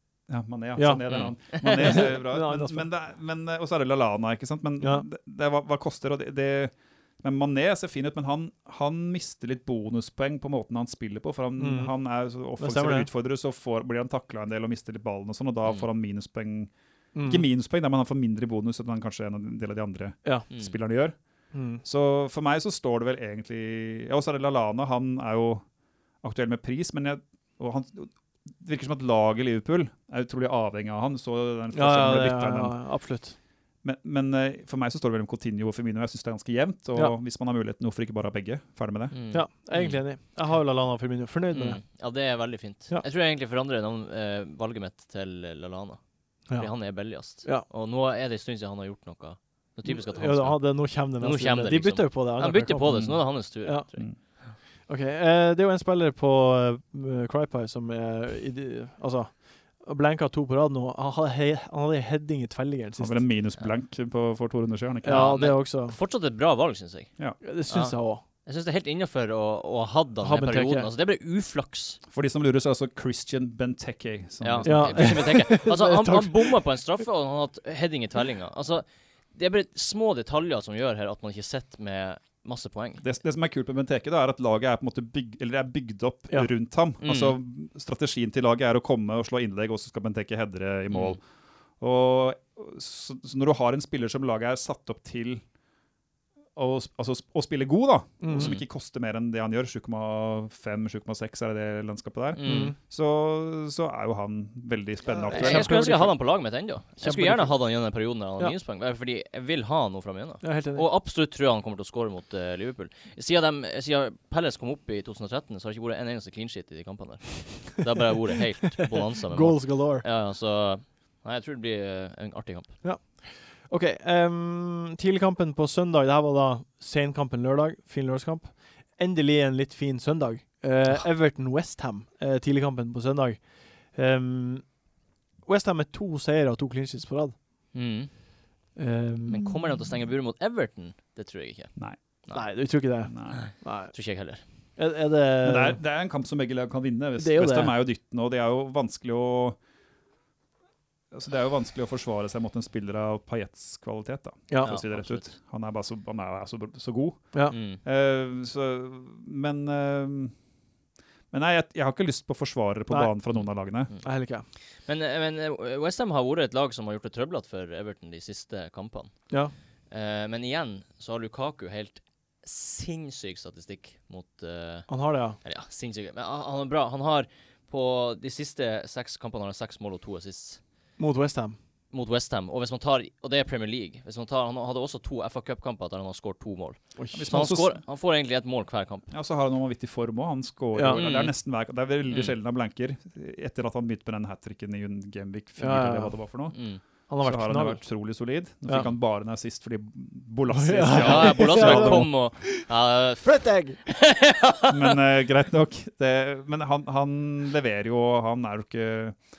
Ja, Mané, ja. Ja. Sané, det er Mm. han. Mané ser jo bra Ja, ut. det er Men, men, det er, men eh, Og så er det Lallana, ikke sant. Men Ja. det, det, er hva, hva koster og det, det men Mané ser fin ut, men han, han mister litt bonuspoeng på måten han spiller på. For han, Mm. han er jo så offensiv stemmer og det. utfordrer, så får, blir han takla en del og mister litt ballen og sånn, og da Mm. får han minuspoeng. Mm. Ikke minuspoeng, da, men han får mindre bonus enn han kanskje en del av de andre Mm. spillerne gjør. Mm. Så for meg så står det vel egentlig Ja, og så er det Lallana. Han er jo aktuell med pris, men jeg, og han, det virker som at laget Liverpool er utrolig avhengig av han. Så den Ja, ja, forskjellen ble det, byttet ja, inn, ja, men- absolutt. Mm. Men, men eh, for meg så står det mellom Coutinho og Firmino. Jeg syns det er ganske jevnt. Og Ja. hvis man har muligheten, hvorfor ikke bare ha begge? Ferdig med det. Mm. Ja, jeg er egentlig enig. Jeg har jo Lallana og Firmino. Fornøyd med det. Mm. Ja, det er veldig fint. Ja. Jeg tror jeg egentlig forandrer navn, eh, valget mitt til eh, Lallana. Fordi Ja. han er billigst. Ja. Og nå er det en stund siden han har gjort noe. Det er typisk at han Ja, skal det, nå kommer det Nå neste kommer runde. det, De liksom. bytter jo på det. Han bytter på det, så nå er det hans tur. Ja. Tror jeg. Mm. Ok, eh, Det er jo en spiller på uh, Crypie som er i de- Altså, blanka to på rad nå. Han hadde, he, han hadde heading i tvellingeren Han sist. var vel en minusblank på- for to runder siden, han ikke? Ja, Ja, det også. Fortsatt et bra valg, syns jeg. Det syns Ja. jeg òg. Jeg syns det er helt innafor å, å ha hatt han Ha denne Benteke. perioden. Altså, det ble uflaks. For de som lurer, så er det altså Christian Benteke. Som liksom Ja. Sånn, Ja. ok, plutselig Benteke. Altså, han, Takk. han bomma på en straffe, og han har hatt heading i tverlinga. Altså, det er bare små detaljer som gjør her at man ikke sitter med masse poeng. Det, det som er kult med Benteke, da, er at laget er på en måte bygd, eller det er bygd opp Ja. rundt ham. Mm. Altså, strategien til laget er å komme og slå innlegg, og så skal Benteke hedre i Mm. mål. Og så, så når du har en spiller som laget er satt opp til å, sp- altså, sp- å spille god, da, Mm. og som ikke koster mer enn det han gjør, 7,5-7,6 er det det landskapet der, Mm. så, så er jo han veldig spennende Jeg, aktuell. jeg skulle ønske jeg hadde han på laget mitt ennå. Jeg skulle Kjempefint. gjerne hatt han gjennom den perioden der han Ja. har minuspoeng, bare fordi jeg vil ha han nå framigjennom. Jeg er helt enig. Og absolutt tror jeg han kommer til å skåre mot eh, Liverpool. Siden, dem, siden Pelles kom opp i 2013, så har det ikke vært en eneste clean shit i de kampene der. Det har bare vært helt bonanza. Med mål. Goals galore. Ja, ja, så Nei, jeg tror det blir eh, en artig kamp. OK. Um, tidligkampen på søndag, det her var da senkampen lørdag. Fin lørdagskamp. Endelig en litt fin søndag. Eh, Ah. Everton Westham, uh, tidligkampen på søndag. Um, Westham med to seire og to clinches på rad. Mm. Um, Men kommer de til å stenge buret mot Everton? Det tror jeg ikke. Nei, du tror ikke det. Nei. Nei. Tror ikke jeg heller. Er, er det Men det er, det er en kamp som begge lag kan vinne. Hvis Eh, Det er jo Westham det. er jo dytten, og det er jo vanskelig å altså Det er jo vanskelig å forsvare seg mot en spiller av Pajets kvalitet, da, Ja. for å si det rett ut. absolutt. Han er bare så, han er så, så god. Ja. Mm. Eh, så, men eh, Men nei, jeg, jeg har ikke lyst på forsvarere på Nei. banen fra noen av lagene. Nei, heller ikke. Men, eh, men eh, West Ham har vært et lag som har gjort det trøblete for Everton de siste kampene. Ja. Eh, men igjen så har Lukaku helt sinnssyk statistikk mot eh, Han har det, ja. Eller ja, sinnssyk Men han, han er bra. Han har på de siste seks kampene har han seks mål og to assists. Mot Westham. mot Westham, og, hvis man tar- og det er Premier League. Hvis man tar, han hadde også to FA Cup-kamper der han har skåret to mål. Hvis Så man han, også- skår, han får egentlig ett mål hver kamp. Ja, så har han noen vanvittig form òg. Han scorer Ja. Mm. jo- Det er nesten hver Det er veldig Mm. sjelden han blanker. Etter at han begynte med den hat tricken i Gamevik 4, Ja, ja, ja. eller hva det var for noe. Mm. Han har så har vært han jo knall. vært utrolig solid. Nå Ja. fikk han bare en assist fordi Bolassi Ja. Ja, ja, Bolassi Ja, det var- kom og ja, f- Flytt deg! Men eh, greit nok. Det, men han, han leverer jo, og han er jo ikke